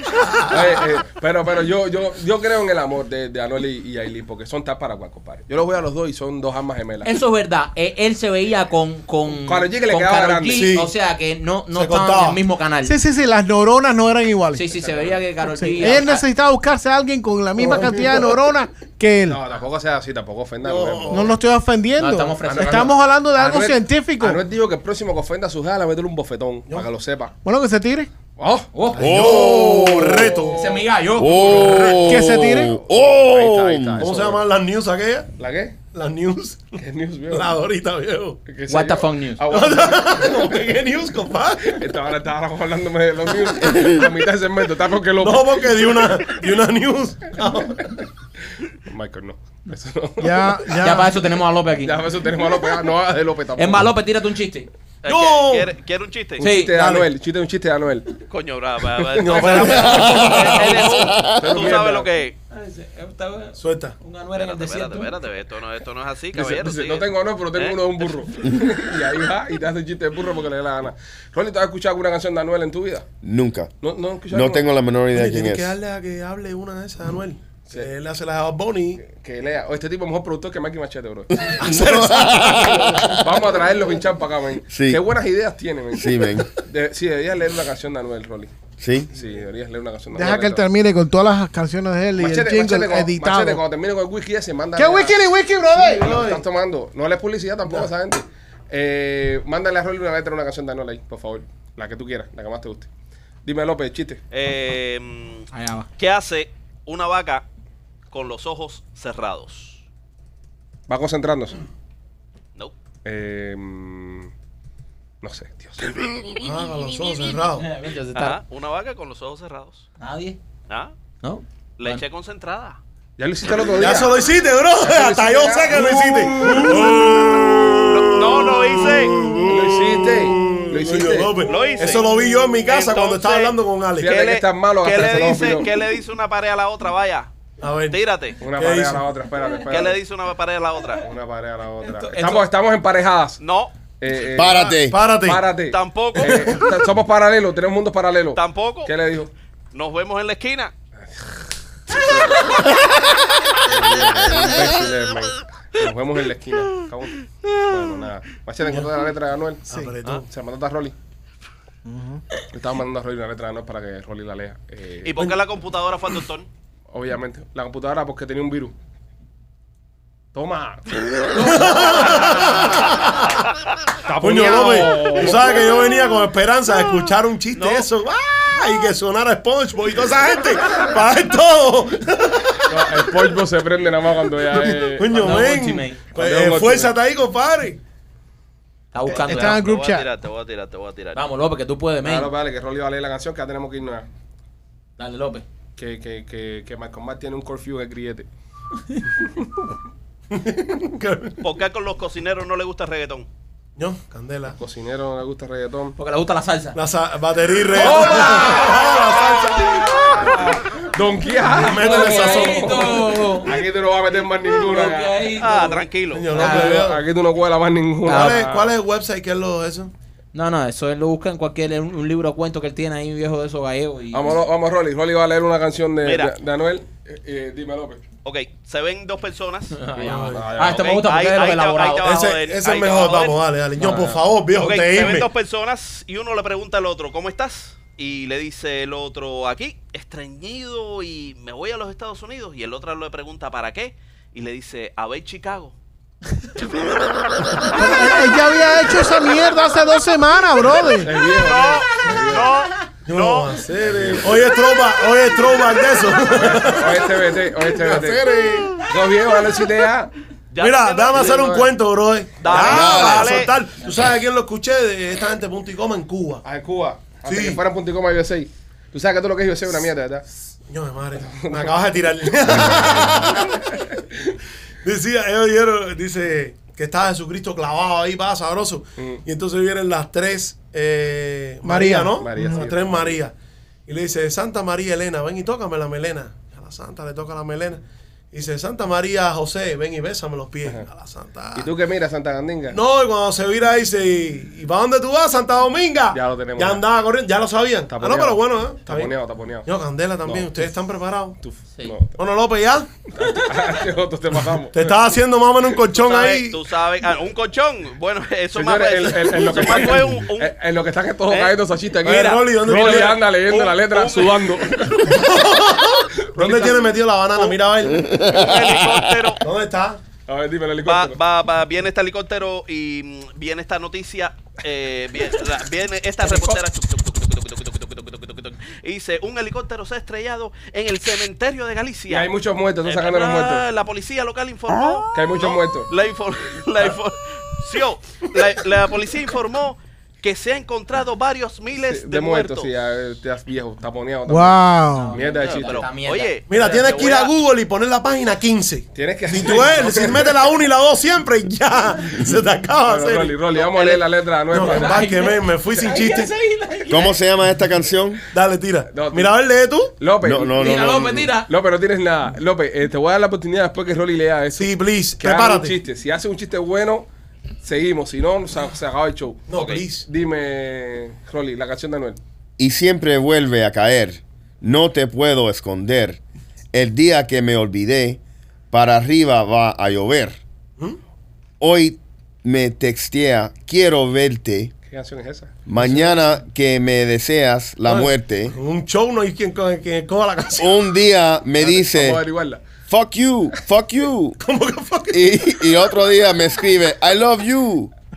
Oye, eh, pero, pero yo, yo, yo creo en el amor de, de Anuel y, y Yailin, porque son tal para cual, compadre. Yo los veo a los dos y son dos armas gemelas. Eso es verdad. Eh, él se veía con. Con Karol G que le con quedaba Karol grande. G, Sí. O sea que no, no Se estaban cortaba. en el mismo canal. Sí, Sí, sí, sí, sí, las neuronas no eran iguales. se veía que Karol Sí. G. Él necesitaba buscarse a alguien con la Oh. misma cantidad de neuronas que él. No, tampoco sea así, tampoco ofenda. No. No lo estoy ofendiendo. No, estamos estamos, ofreciendo. hablando de algo científico. Anuel dijo que el próximo que ofenda a su hija le va a meter un bofetón, para que lo sepa. Bueno, que se tire. ¡Oh! Oh, ¡Oh! reto. Ese es mi gallo. ¡Oh! ¿Que se tire? ¡Oh! Ahí está, ahí está. ¿Cómo Eso, se bro. llaman las news aquellas? ¿La qué? Las news. ¿Qué news, viejo? La dorita, viejo. ¿Qué sé What the yo? fuck news? Ah, bueno. ¿Qué news, compadre? Estaba, estaba hablándome de los news. A mitad de segmento. Está porque lo... No, porque di una, di una news. Michael, no. Eso no. Ya, ya. Ya para eso tenemos a López aquí. Ya, eso tenemos a López. Ah, No hagas de López tampoco. Es más, López, tírate un chiste. Eh, ¡No! ¿quiere- ¿Quiere, quiere un chiste? Un Sí, chiste de dale. Anuel. Chiste, un chiste de Anuel. Coño, bravo. bravo, bravo. No, espérate. Él es un- Pero Tú mierda. sabes lo que es. Suelta. Un Espérate, espérate, espérate. Esto no, esto no es así, Dice, caballero. dice, sí. no tengo Anuel, pero tengo ¿Eh? uno de un burro. y ahí va y te hace el chiste de burro porque le da la gana. Rolly, ¿tú has escuchado alguna canción de Anuel en tu vida? Nunca. No, no, has escuchado No alguna? tengo la menor idea de Oye, quién tienes que es. darle a que hable una de esas, Anuel. Que él hace la de Bad Bunny. Que lea. O este tipo es mejor productor que Mikey Machete, bro. Vamos a traerlo pinchar para acá, man. Sí. Qué buenas ideas tiene, man. Sí, men. De- sí, deberías leer una canción de Anuel, Rolly. Sí. Sí, deberías leer una canción de Deja Anuel. que él termine con todas las canciones de él y Machete, el jingle machete, cuando, editado. machete, cuando termine con el whisky ese, manda. ¿Qué whisky ni whisky, brother? No, están tomando. No le es publicidad tampoco a esa gente. Eh, mándale a Rolly una letra, una canción de Anuel ahí, por favor. La que tú quieras, la que más te guste. Dime, López, chiste. Eh, mm, Allá va. ¿Qué hace una vaca con los ojos cerrados? Va concentrándose. No. Eh, no sé, Dios. Ah, con los ojos cerrados. Ajá, una vaca con los ojos cerrados. Nadie. ¿Ah? ¿No? Leche concentrada. Ya lo hiciste el otro día. Ya se lo hiciste, bro. Hasta yo sé que lo hiciste. No, lo hice. Lo hiciste. Lo hiciste. Coño, López, Lo hice. Eso lo vi yo en mi casa Entonces- cuando estaba hablando con Alex. Fíjate que estás malo, ¿qué, Gastón, se le nos dice, olvidó. ¿Qué le dice una pared a la otra? Vaya, A ver. tírate. Una ¿Qué pareja a la hizo? otra, espérate, espérate. ¿Qué le dice una pared a la otra? Una pareja a la otra. Esto- estamos, esto- estamos emparejadas. No, Eh, eh, Párate. Párate. Párate. tampoco. Eh, t- somos paralelos, tenemos mundos paralelos. Tampoco. ¿Qué le dijo? Nos vemos en la esquina. Nos vemos en la esquina. cabrón. Bueno, nada. Machete, encontró la letra de Anuel. Ah, pero tú. Ah, Se la mandaste a Rolly. Le estaba mandando a Rolly una letra de Anuel para que Rolly la lea. Eh, ¿Y por qué la computadora fue al doctor? Obviamente. La computadora porque tenía un virus. Toma. Coño, puñado. López, tú sabes que yo venía con esperanza de escuchar un chiste de eso. ¡Ah! Y que sonara SpongeBob y toda esa gente. Para ver todo. No, el polvo se prende nada más cuando ya es. Coño, Cuando hago un ven. ultimate. Pues, Cuando hago un Esfuérzate ahí, compadre. Está buscando. Está en ya. el Ah, group te voy a chat. tirar, te voy a tirar, te voy a tirar. Vamos, López, que tú puedes, men. Claro, vale, que Rolly va a leer la canción que ya tenemos que irnos. ya. Dale, López. Que, que, que, que Michael Matt tiene un curfew de grillete. ¿Por qué con los cocineros no le gusta el reggaetón? No, Candela. Cocinero, no le gusta el reggaetón. Porque le gusta la salsa. La sa- batería y Ah, reggaetón. ¡Hola! Don Quijote. Métele sazón. Cuidadito. Aquí tú no vas a meter más ninguna. Cuidadito. Ah, tranquilo. Coño, Ah, López, veo. Aquí tú no cuelas más ninguna. ¿Cuál es, ¿Cuál es el website? ¿Qué es lo eso? No, no, eso él lo busca en cualquier un, un libro o cuento que él tiene ahí, un viejo de esos gallegos. Y... Vamos, vamos, Rolly. Rolly va a leer una canción de, Mira. de, de Anuel. Eh, eh, dime, López. Ok, se ven dos personas. Ah, ya va. Ah, ya va. Ah, este Ok, me gusta porque es ahí- de los ahí te- elaborados. ahí te va. ese joder, ese es ahí te mejor. va a joder. Vamos, dale, dale. Yo, por favor, viejo, Ok, te se ven irme. dos personas y uno le pregunta al otro, ¿cómo estás? Y le dice el otro, aquí, extrañido y me voy a los Estados Unidos. Y el otro le pregunta, ¿para qué? Y le dice, a ver Chicago. Él ya había hecho esa mierda hace dos semanas, brother. El viejo. No, hacer- eh. Hoy es trova, hoy es trova de eso. Oye, este vete, oye, este vete. Hacer- Dos viejos a la idea. Ya Mira, entiendo. dame a hacer un Dale. cuento, bro. Dale, Dale. Vas a soltar. Tú sabes a quién lo escuché de esta gente punto y coma en Cuba. A Cuba. Antes Sí. que fueran punto y coma USA. Tú sabes que todo lo que es USA es una mierda, ¿verdad? Coño de madre, me acabas de tirar. Decía, ellos dijeron, dice que estaba Jesucristo clavado ahí, va, sabroso. Y entonces vienen las tres eh, María, María. ¿no? María, las sí. tres María. Y le dice, Santa María Elena, ven y tócame la melena. A la Santa le toca la melena. Y dice, Santa María José, ven y bésame los pies. A la Santa. ¿Y tú qué miras, Santa Gandinga? No, y cuando se vira dice, ¿y para dónde tú vas, Santa Dominga? Ya lo tenemos. Ya andaba corriendo, ya lo sabían. Ah, no, poneado. pero bueno, ¿eh? Está bien. Taponeado, taponeado. Yo, Candela también, No. ustedes están preparados. Tú, Sí. no. Bueno, López, ya. Nosotros te pasamos. Te estás haciendo más o menos un Tú colchón sabes, ahí. tú sabes, ah, un colchón. Bueno, eso más Señores, en, en- en lo que eso más están, fue un- un- en- en lo que están estos ¿Eh? cayendo esos chistes aquí. Oye, Rolly, ¿dónde Rolly tiene- anda leyendo un- la letra un- sudando. ¿Dónde tiene metido la banana? Mira, a ver. un eh, helicóptero. ¿Dónde está? A ver, dime el Va, helicóptero. va, va, viene este helicóptero y mm, viene esta noticia, eh, viene, la- viene esta reportera. Y dice, un helicóptero se ha estrellado en el cementerio de Galicia. Y hay muchos muertos, están sacando los Ah, muertos. Ah, La policía local informó. Que hay muchos muertos. La, infor- la, infor- Sí, oh, la- la policía informó que se ha encontrado varios miles Sí, de, muertos. sí, ya eh, te has viejo, taponeado. también. Wow. Mierda de No, chiste. pero- Tanta mierda. Oye, Mira, tienes te que ir voy a Google y poner la página 15. Tienes que Si tú eres, si metes la 1 y la 2 siempre, ya. Se te acaba Bueno, de Rolly, hacer. Rolly, vamos a leer la letra No, nueva. embárqueme, me fui sin chiste. ¿Cómo se llama esta canción? Dale, tira. No, Mira, a ver, lee tú. López. No, no, no. Mira, no, López, tira. López, no tienes nada. López, eh, te voy a dar la oportunidad después que Rolly lea eso. Sí, please, que haga un prepárate. chiste. Si hace un chiste bueno, seguimos. Si no, se, se acaba el show. No, please. Dime, Rolly, la canción de Anuel. Y siempre vuelve a caer. No te puedo esconder. El día que me olvidé, para arriba va a llover. ¿Mm? Hoy me textea, quiero verte. ¿Qué canción es esa? Mañana que me deseas la muerte. En un show no hay quien, co- quien coja la canción. Un día me dice, Vamos a averiguarla. fuck you, fuck you. Y, y otro día me escribe, I love you.